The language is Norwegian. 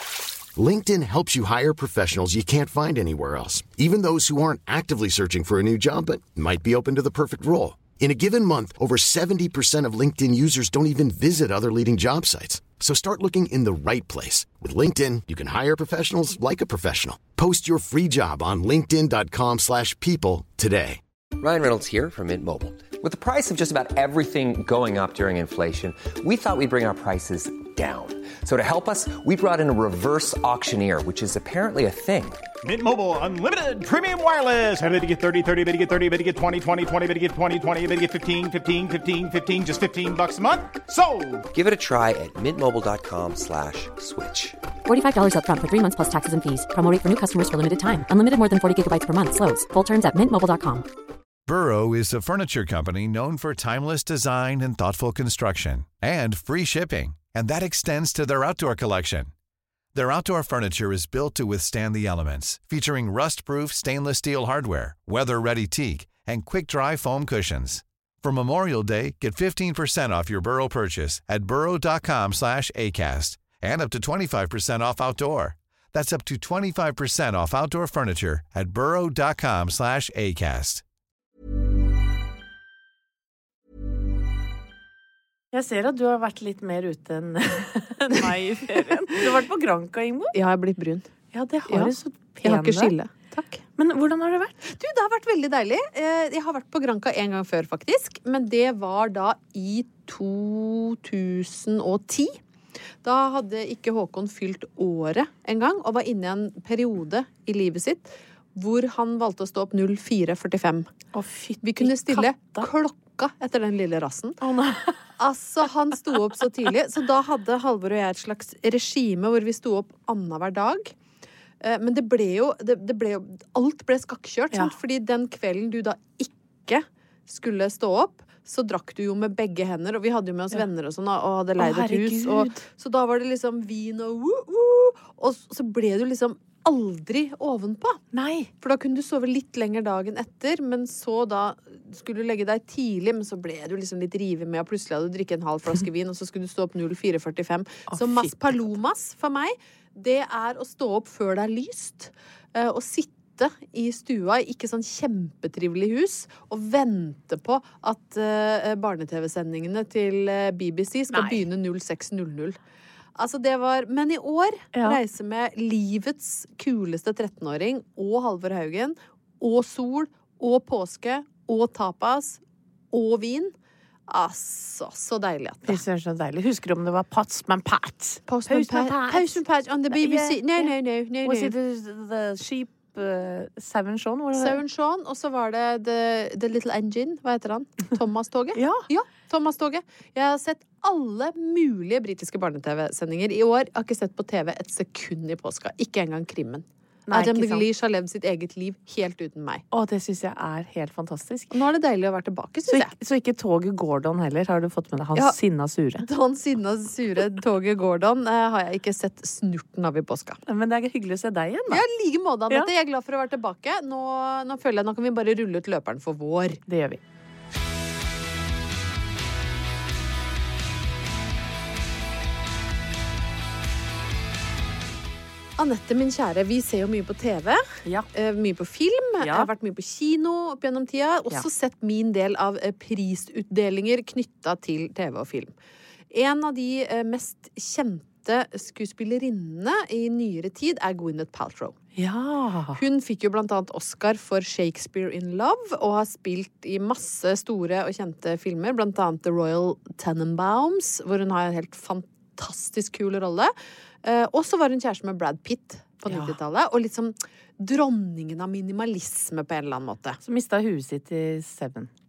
LinkedIn helps you hire professionals you can't find anywhere else, even those who aren't actively searching for a new job but might be open to the perfect role. In a given month, over 70% of LinkedIn users don't even visit other leading job sites. So start looking in the right place. With LinkedIn, you can hire professionals like a professional. Post your free job on linkedin.com/people slash people today. Ryan Reynolds here from Mint Mobile. With the price of just about everything going up during inflation, we thought we'd bring our prices down. So to help us, we brought in a reverse auctioneer, which is apparently a thing. Mint Mobile unlimited premium wireless. Ready to get 30, 30, bet you get 30, bet you get 20, 20, 20, bet you get 20, 20, bet you get 15, 15, 15, 15 just 15 bucks a month. So, Give it a try at mintmobile.com slash switch. $45 up front for three months plus taxes and fees. Promo rate for new customers for limited time. Unlimited more than 40 gigabytes per month. Slows. Full terms at mintmobile.com. Burrow is a furniture company known for timeless design and thoughtful construction and free shipping, and that extends to their outdoor collection. Their outdoor furniture is built to withstand the elements, featuring rust-proof stainless steel hardware, weather-ready teak, and quick-dry foam cushions. For Memorial Day, get 15% off your Burrow purchase at burrow.com/acast and up to 25% off outdoor. That's up to 25% off outdoor furniture at burrow.com/acast. Jeg ser at du har vært litt mer ute enn enn meg i ferien. Du har vært på Granca, Ingeborg. Ja, jeg er blitt brun. Ja, det Ja. har du så Jeg har ikke pene. skille. Takk. Men hvordan har det vært? Du, det har vært veldig deilig. Eh, Jeg har vært på Granca en gang før, faktisk. Men det var da i 2010. Da hadde ikke Håkon fylt året engang, og var inne i en periode i livet sitt hvor han valgte å stå opp 04.45. Å, fytti Vi kunne stille katta. klokka etter den lille rassen. Å, nei. Altså, han sto opp så tidlig, så da hadde Halvor og jeg et slags regime hvor vi sto opp annenhver dag. Eh, Men det ble jo, det, det ble jo Alt ble skakkjørt, Ja. sant? fordi den kvelden du da ikke skulle stå opp, så drakk du jo med begge hender, og vi hadde jo med oss Ja. venner og sånn, og hadde Å, leid et hus. Og, herregud. så da var det liksom vin og woo-woo, og s- så ble du liksom aldri ovenpå. Nei. For da kunne du sove litt lenger dagen etter, men så da skulle du legge deg tidlig, men så ble du liksom litt rivet med, og plutselig hadde du drikket en halv flaske vin, og så skulle du stå opp 04.45. Å, Så Mas fytti katta. Palomas for meg, det er å stå opp før det er lyst, eh, og sitte i stua i ikke sånn kjempetrivelig hus og vente på at eh, barne-TV-sendingene til eh, BBC skal Nei. begynne 06.00. Altså, det var Men i år Ja. reise med livets kuleste 13-åring og Halvor Haugen. Og sol og påske og tapas og vin. Altså, så deilig at Fy det er. søren, så deilig. Husker du om det var Potsman Pat? Postman Pat- Postman Pat on the BBC. No, no, no. no, Was it no. the, the sheep uh, Seven Shaun? var det det? Søren Shaun, og så var det The, the Little Engine. Hva heter han? Thomas-toget? Ja. Ja, Thomas-toget. Jeg har sett alle mulige britiske barne-TV-sendinger i år. Jeg har ikke sett på TV et sekund i påska. Ikke engang krimmen. Nei, Adam ikke sant. Gleesh har levd sitt eget liv helt uten meg. Å, det syns jeg er helt fantastisk. Nå er det deilig å være tilbake, Så syns jeg. ikke, så ikke toget Gordon heller, har du fått med deg? Han Ja. sinna sure. Han sinna sure toget Gordon eh, har jeg ikke sett snurten av i påska. Men det er hyggelig å se deg igjen, da. Ja, I like måte, Anette. Jeg er glad for å være tilbake. Nå, nå føler jeg nå kan vi bare rulle ut løperen for vår. Det gjør vi. Anette, min kjære, vi ser jo mye på TV. Ja. eh, Mye på film. Ja. Jeg har vært mye på kino opp gjennom tida. Også Ja. sett min del av eh, prisutdelinger knytta til TV og film. En av de eh, mest kjente skuespillerinnene i nyere tid er Gwyneth Paltrow. Ja. Hun fikk jo blant annet Oscar for Shakespeare in Love, og har spilt i masse store og kjente filmer, blant annet The Royal Tenenbaums, hvor hun har en helt fantastisk kul rolle. Eh, og så var hun kjæreste med Brad Pitt på Ja. 90-tallet, og liksom dronningen av minimalisme på en eller annen måte. Så mista huet sitt i Seven.